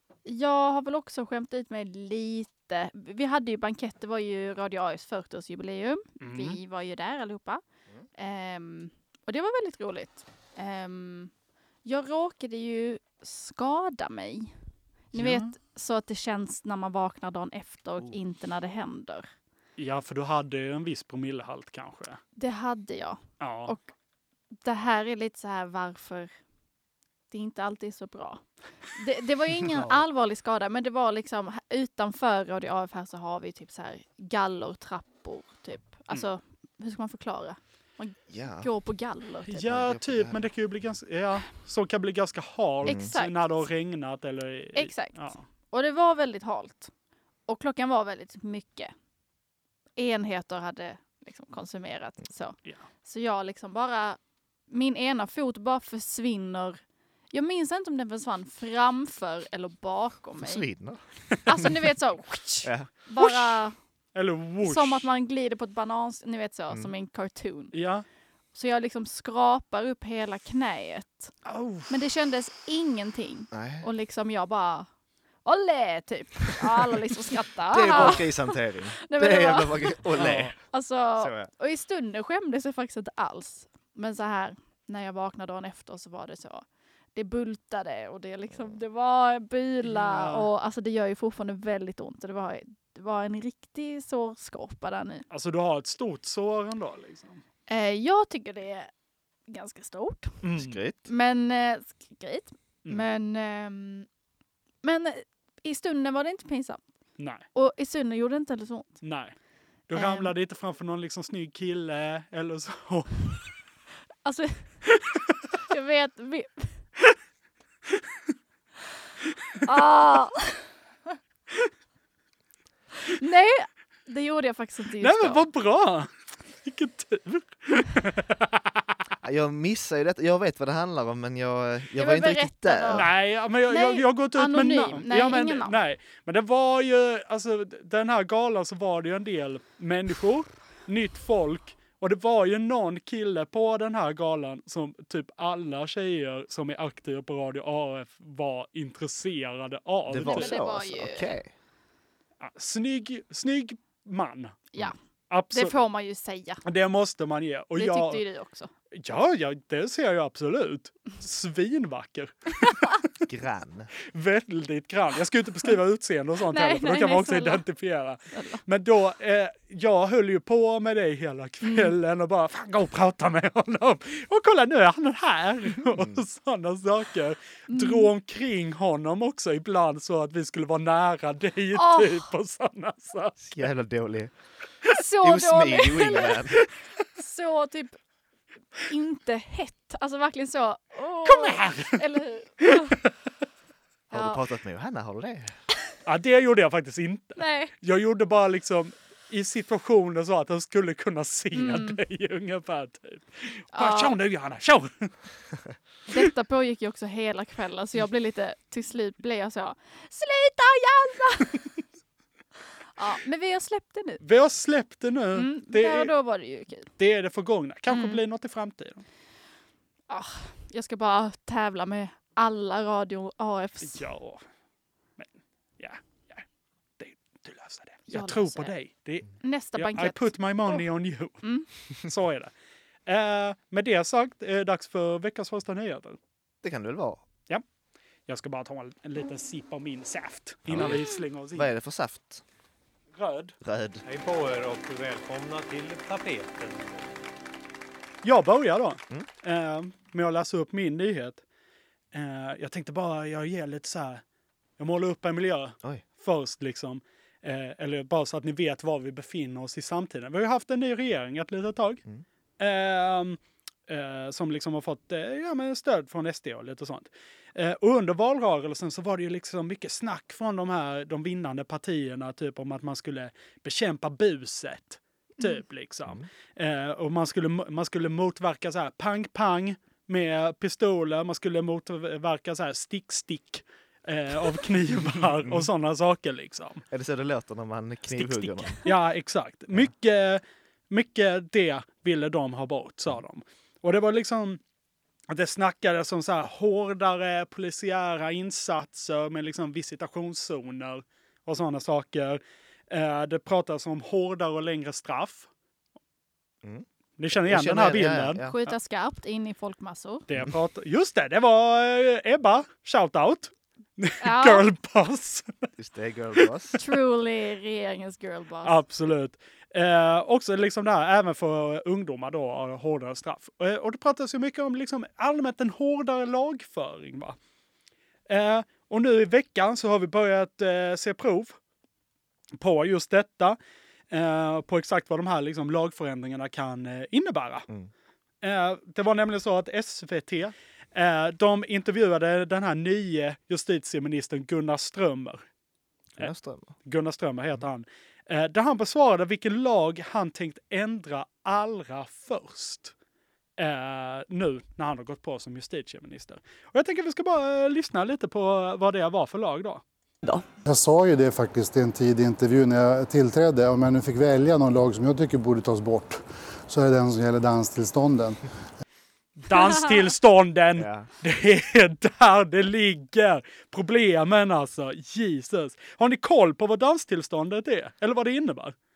jag har väl också skämt ut mig lite. Vi hade ju bankett, det var ju Radio AIs 40-årsjubileum. Mm. Vi var ju där allihopa. Ehm, och det var väldigt roligt. Ehm, jag råkade ju skada mig. Ja. Ni Oh. vet, så att det känns när man vaknar dagen efter och inte när det händer. Ja, för du hade ju en viss promillehalt kanske. Det hade jag. Ja, Och det här är lite så här varför det inte alltid är så bra. Det, det var ju ingen allvarlig skada, men det var liksom här- utanför Radio AF här så har vi typ så här gallertrappor, typ. Mm. Alltså, hur ska man förklara? Ja. Gå på galler, typ. ja typ, men det kan ju bli ganska, ja, som kan bli ganska halt Exakt. när det har regnat eller... Exakt. Ja. Och det var väldigt halt. Och klockan var väldigt mycket. Enheter hade liksom konsumerat så. Mm. Ja. Så jag liksom bara min ena fot bara försvinner. Jag minns inte om den försvann framför eller bakom mig. Försvinner. Alltså ni vet så, Ja. bara Eller whoosh. som att man glider på ett banans, ni vet så, Mm. som i en cartoon. Ja. Så jag liksom skrapar upp hela knäet. Au. Men det kändes ingenting. Nej. Och liksom jag bara, olle typ. Och alla liksom skrattar. Det är Ah! bra krishantering. Nej, men det är det var- jävla bra gris. Olé. Alltså, Så ja. Och i stunden skämdes jag faktiskt inte alls. Men så här, när jag vaknade dagen efter så var det så. Det bultade och det, liksom, det var bila Ja. och alltså det gör ju fortfarande väldigt ont. Och det, var, det var en riktig sårskorpa där nu. Alltså du har ett stort sår ändå liksom. Eh, jag tycker det är ganska stort. Skryt. Men eh, grejt. Mm. Men, ehm, men eh, i stunden var det inte pinsamt. Nej, Och i stunden gjorde det inte heller så ont. nej. Du Ehm. ramlade inte framför någon liksom snygg kille eller så. Alltså, jag vet... Vi... ah. Nej, det gjorde jag faktiskt inte just Nej men då. vad bra! Vilken tur! Jag missar ju detta. Jag vet vad det handlar om men jag, jag men var inte riktigt berätta där. då. Nej, ja, men jag, alltså. Nej, jag, jag har gått ut anonym. med namn. Nej, ja, men, ingen namn. nej, men det var ju, alltså d- den här galan så var det ju en del människor, nytt folk och det var ju någon kille på den här galan som typ alla tjejer som är aktiva på Radio AF var intresserade av. Det var typ. det så var alltså. ju- Okej. Ja, Snygg, snygg man. Ja, Mm. det Absolut. får man ju säga. Det måste man ge. Och det jag, tyckte ju du också. ja, ja, det ser jag absolut. Svinvacker. Grann. väldigt grann. Jag ska ju inte beskriva utseende och sånt Nej, heller, för då nej, kan man nej, också snälla. identifiera. Men då, eh, jag höll ju på med dig hela Mm. kvällen och bara, fan gå och prata med honom. Och kolla nu är han här! Mm. Och sådana saker. Drog omkring honom också ibland så att vi skulle vara nära dig Åh. typ och sådana saker. Så Jävla dålig. Så dåligt. Osmidig wingman. Så typ inte hett. Alltså verkligen så. Kom här! Eller hur? Har du Ja. pratat med Johanna? Har du det? Ja, det gjorde jag faktiskt inte. Nej. Jag gjorde bara liksom i situationer så att han skulle kunna se dig ungefär. Typ. Bara, Mm. Ja. Tjo nu Johanna, tjo! Detta pågick ju också hela kvällen så jag blev lite, till slut blev jag så Sluta Janna! ja, men vi har släppt det nu. Vi har släppt det nu. Mm, det, Där och är, då Mm. var det ju kul. det är det förgångna. Kanske blir något i framtiden. Jag ska bara tävla med alla Radio AFs. Ja. Men, ja, ja. Det, du löser det. Jag, Jag tror löser på det. Oh. dig. Det, Nästa jag, I bankett. put my money on you. Mm. Så är det. Eh, med det sagt är det dags för veckans första nyheter. Det kan det väl vara? Jag ska bara ta en, en liten sipp av min saft innan vi slänger oss in. Vad är det för saft? Röd. Röd. Hej på er och välkomna till tapeten. Jag börjar då eh, med att läsa upp min nyhet. Eh, jag tänkte bara jag ger lite så här. Jag målar upp en miljö Oj. först liksom. Eh, eller bara så att ni vet var vi befinner oss i samtiden. Vi har ju haft en ny regering ett litet tag. Eh, eh, som liksom har fått eh, ja, men stöd från SD och lite sånt. Eh, och under valrörelsen så var det ju liksom mycket snack från de här de vinnande partierna typ om att man skulle bekämpa buset. Typ liksom. Eh, och man skulle, man skulle motverka så här pang-pang med pistoler, man skulle motverka så här stick-stick eh, av knivar och sådana saker liksom. Är det så det låter när man knivhugger någon? Ja, exakt. Mycket, mycket det ville de ha bort, sa de. Och det var liksom... Det snackades om så här hårdare polisiära insatser med liksom visitationszoner och sådana saker. Eh, Det pratades om hårdare och längre straff. Mm. Ni känner igen Jag den känner här igen- ja, bilden? ja, ja. Skjuta skarpt in i folkmassor. Det prat... Just det, det var eh, Ebba. Shout out. Ja, Girl boss. Just det, girl boss. truly regeringens girlboss. Absolut. Eh, också liksom det här, även för ungdomar då, har hårdare straff. Eh, och det pratas ju mycket om liksom allmänt en hårdare lagföring. Va? Eh, och nu i veckan så har vi börjat eh, se prov på just detta. Eh, på exakt vad de här liksom, lagförändringarna kan eh, innebära. Mm. Eh, det var nämligen så att SVT eh, de intervjuade den här nye justitieministern Gunnar Strömmer. Jag strömmar. Gunnar Strömmer heter han. Eh, där han besvarade vilken lag han tänkt ändra allra först. eh, nu när han har gått på som justitieminister. Och jag tänker vi ska bara eh, lyssna lite på eh, vad det var för lag då. Jag sa ju det faktiskt i en tidig intervju när jag tillträdde. Om jag nu fick välja någon lag som jag tycker borde tas bort så är det den som gäller danstillstånden. Danstillstånden! Ja. Det är där det ligger! Problemen alltså, Jesus. Har ni koll på vad danstillståndet är? Eller vad det innebär?